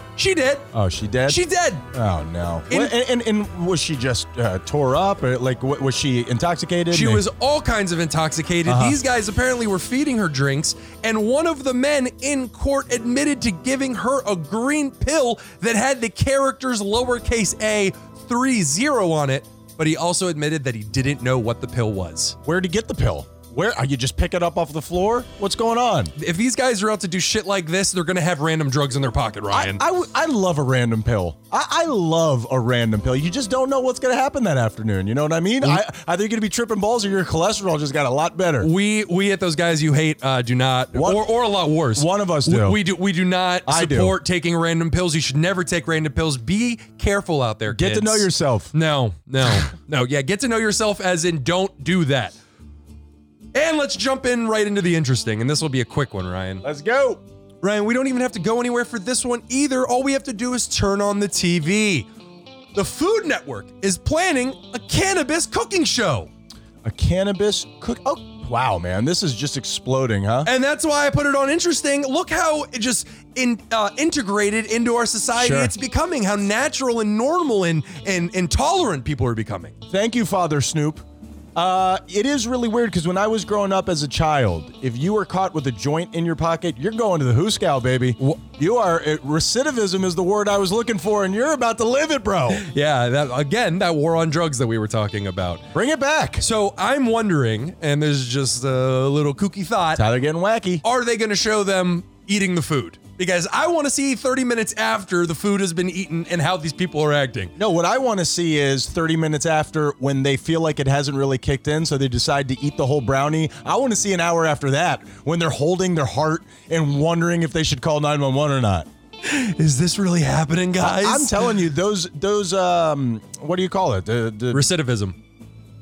She did. Oh, she dead. She did. Oh no! In- Well, and, and and was she just uh, tore up, or like wa- was she intoxicated? She They- Uh-huh. was all kinds of intoxicated. These guys apparently were feeding her drinks, and one of the men in court admitted to giving her a green pill that had the characters lowercase a 30 on it, but he also admitted that he didn't know what the pill was. Where'd you get the pill? Where are you just pick it up off the floor? What's going on? If these guys are out to do shit like this, they're gonna have random drugs in their pocket, I, Ryan. I, w- I love a random pill. I, I love a random pill. You just don't know what's going to happen that afternoon. You know what I Mm. mean? I, either you're going to be tripping balls or your cholesterol just got a lot better. we we at those guys you hate uh, do not One- or, or a lot worse. one of us We- do. We, do we do not I do. support taking random pills. You should never take random pills. Be careful out there. Get to kids. know yourself. No, no, no. Yeah, get to know yourself as in don't do that. And let's jump in right into the interesting, and this will be a quick one, Ryan. Let's go. Ryan, we don't even have to go anywhere for this one either. All we have to do is turn on the TV. The Food Network is planning a cannabis cooking show. A cannabis cook. Oh, wow, man. This is just exploding, huh? And that's why I put it on interesting. Look how it just in, uh, integrated into our society Sure. it's becoming, how natural and normal and, and, and tolerant people are becoming. Thank you, Father Snoop. Uh, it is really weird because when I was growing up as a child, if you were caught with a joint in your pocket, you're going to the hooscow, baby. You are it, recidivism is the word I was looking for, and you're about to live it, bro. Yeah, that again, that war on drugs that we were talking about. Bring it back. So I'm wondering, and there's just a little kooky thought: Tyler getting wacky. Are they going to show them eating the food? Because I want to see 30 minutes after the food has been eaten and how these people are acting. No, what I want to see is 30 minutes after when they feel like it hasn't really kicked in, so they decide to eat the whole brownie. I want to see an hour after that when they're holding their heart and wondering if they should call 911 or not. Is this really happening, guys? I'm telling you, those those um, what do you call it? The, the Recidivism.